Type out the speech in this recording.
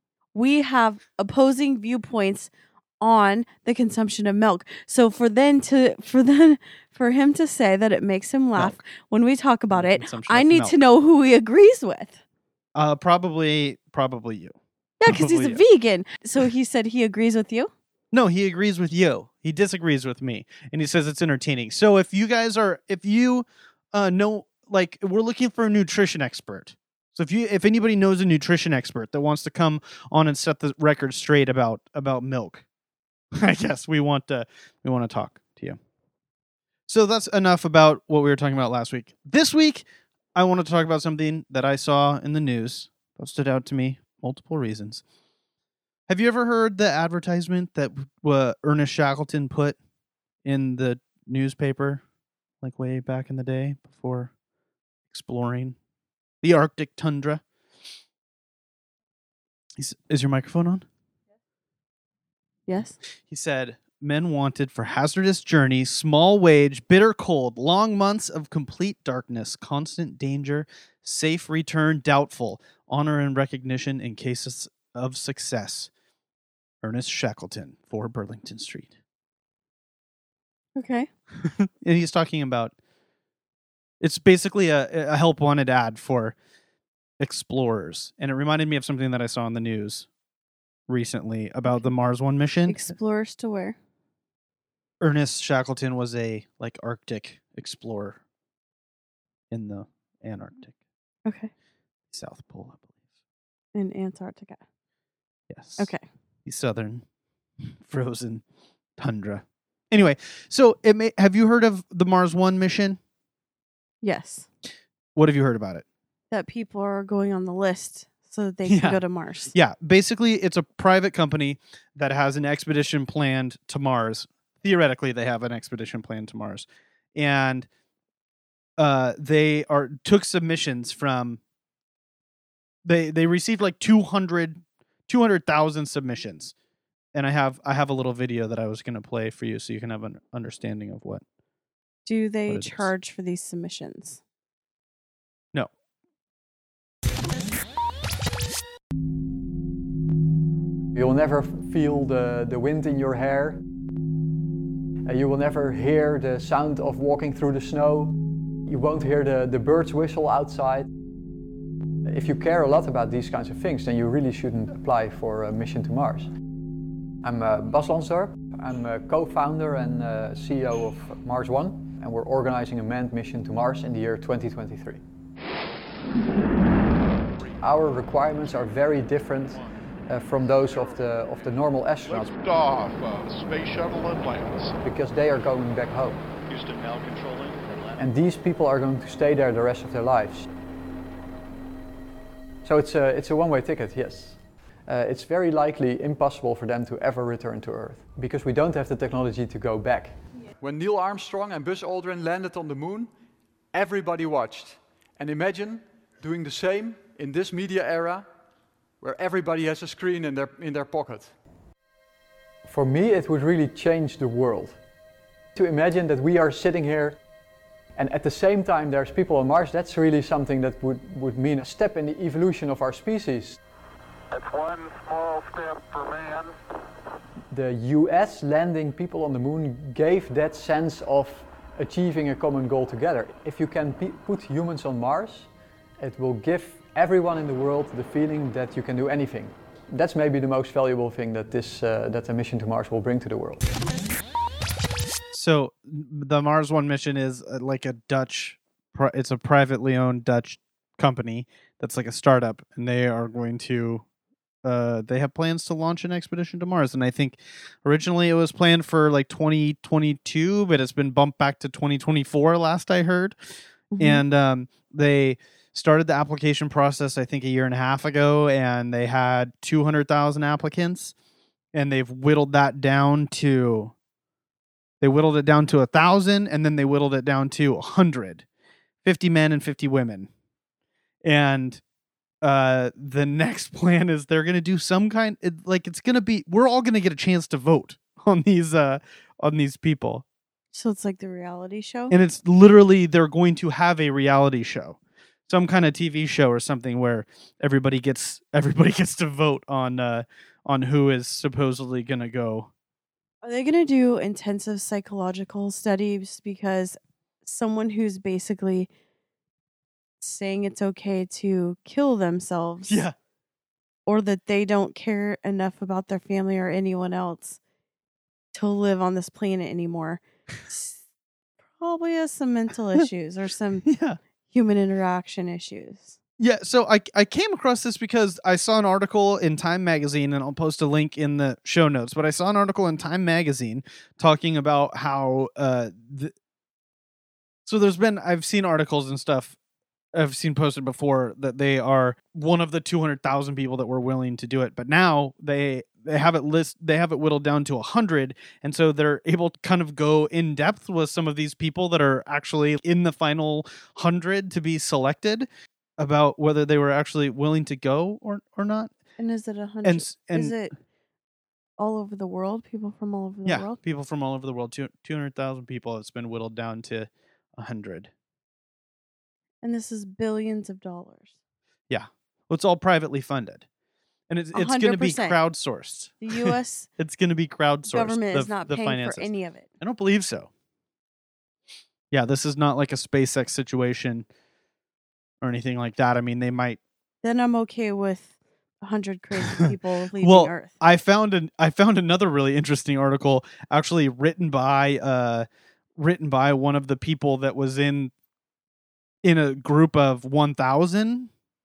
we have opposing viewpoints on the consumption of milk. So for then to for then for him to say that it makes him laugh Milk. when we talk about it, Consumption I of need to milk. know who he agrees with. Uh, probably, probably you. Yeah, because he's a Probably vegan. So he said he agrees with you. No, he agrees with you. He disagrees with me, and he says it's entertaining. So if you guys are, if you uh, know, like, we're looking for a nutrition expert. So if you, if anybody knows a nutrition expert that wants to come on and set the record straight about about milk, I guess we want to we want to talk to you. So that's enough about what we were talking about last week. This week, I want to talk about something that I saw in the news that stood out to me multiple reasons. Have you ever heard the advertisement that uh, Ernest Shackleton put in the newspaper, like way back in the day before exploring the Arctic tundra? Is, is your microphone on? Yes. He said, Men wanted for hazardous journey, small wage, bitter cold, long months of complete darkness, constant danger, safe return doubtful, honor and recognition in cases of success. Ernest Shackleton for Burlington Street. Okay. And he's talking about it's basically a, a help wanted ad for explorers. And it reminded me of something that I saw in the news recently about the Mars One mission. Explorers to where? Ernest Shackleton was a like Arctic explorer in the Antarctic Okay. South Pole, I believe. In Antarctica. Yes. Okay. The southern frozen tundra. Anyway, so it may have you heard of the Mars One mission? Yes. What have you heard about it? That people are going on the list so that they Yeah. can go to Mars. Yeah, basically, it's a private company that has an expedition planned to Mars. Theoretically, they have an expedition planned to Mars, and uh, they are took submissions from. They they received like 200 200,000 submissions, and I have I have a little video that I was going to play for you so you can have an understanding of what. Do What they is this? charge for these submissions? No. You'll never feel the, the wind in your hair. And you will never hear the sound of walking through the snow. You won't hear the, the birds whistle outside. If you care a lot about these kinds of things, then you really shouldn't apply for a mission to Mars. I'm uh, Bas Lansdorp. I'm a co-founder and uh, CEO of Mars One, and we're organizing a manned mission to Mars in the year 2023. Our requirements are very different uh, from those of the of the normal astronauts Liftoff of uh, Space Shuttle Atlantis. because they are going back home, Houston now controlling Atlantis. and these people are going to stay there the rest of their lives. So it's a it's a one-way ticket, yes. Uh, it's very likely impossible for them to ever return to Earth because we don't have the technology to go back. When Neil Armstrong and Buzz Aldrin landed on the moon, everybody watched. And imagine doing the same in this media era where everybody has a screen in their, in their pocket. For me, it would really change the world. To imagine that we are sitting here and at the same time there's people on Mars, that's really something that would, would mean a step in the evolution of our species. It's one small step for man. The US landing people on the moon gave that sense of achieving a common goal together. If you can pe- put humans on Mars, it will give everyone in the world the feeling that you can do anything. That's maybe the most valuable thing that this uh, that the mission to Mars will bring to the world. So the Mars One mission is uh, like a Dutch. pri- It's a privately owned Dutch company that's like a startup, and they are going to. Uh, they have plans to launch an expedition to Mars, and I think originally it was planned for like 2022, but it's been bumped back to 2024. Last I heard, and um, they started the application process i think a year and a half ago and they had 200000 applicants and they've whittled that down to they whittled it down to a thousand and then they whittled it down to a hundred 50 men and 50 women and uh the next plan is they're gonna do some kind it, like it's gonna be we're all gonna get a chance to vote on these uh on these people so it's like the reality show. and it's literally they're going to have a reality show some kind of tv show or something where everybody gets everybody gets to vote on uh on who is supposedly gonna go Are they going to do intensive psychological studies because someone who's basically saying it's okay to kill themselves or that they don't care enough about their family or anyone else to live on this planet anymore s- probably has some mental issues or some yeah human interaction issues. yeah so i i came across this because i saw an article in time magazine and i'll post a link in the show notes but i saw an article in time magazine talking about how uh th- so there's been i've seen articles and stuff I've seen posted before that they are one of the 200,000 people that were willing to do it, but now they they have it list they have it whittled down to 100 and so they're able to kind of go in depth with some of these people that are actually in the final 100 to be selected about whether they were actually willing to go or or not. And is it a hundred? And s- and is it all over the world? People from all over the yeah, world? people from all over the world, two- 200,000 people it's been whittled down to 100. And this is billions of dollars. Well, it's all privately funded. And it's it's going to be 100%. crowdsourced. The U.S. It's going to be crowdsourced. government the, is not the paying finances. for any of it. I don't believe so. Yeah, this is not like a SpaceX situation or anything like that. I mean, they might. Then I'm okay with a hundred crazy people leaving Well, Earth. I found an I found another really interesting article actually written by uh written by one of the people that was in in a group of 1000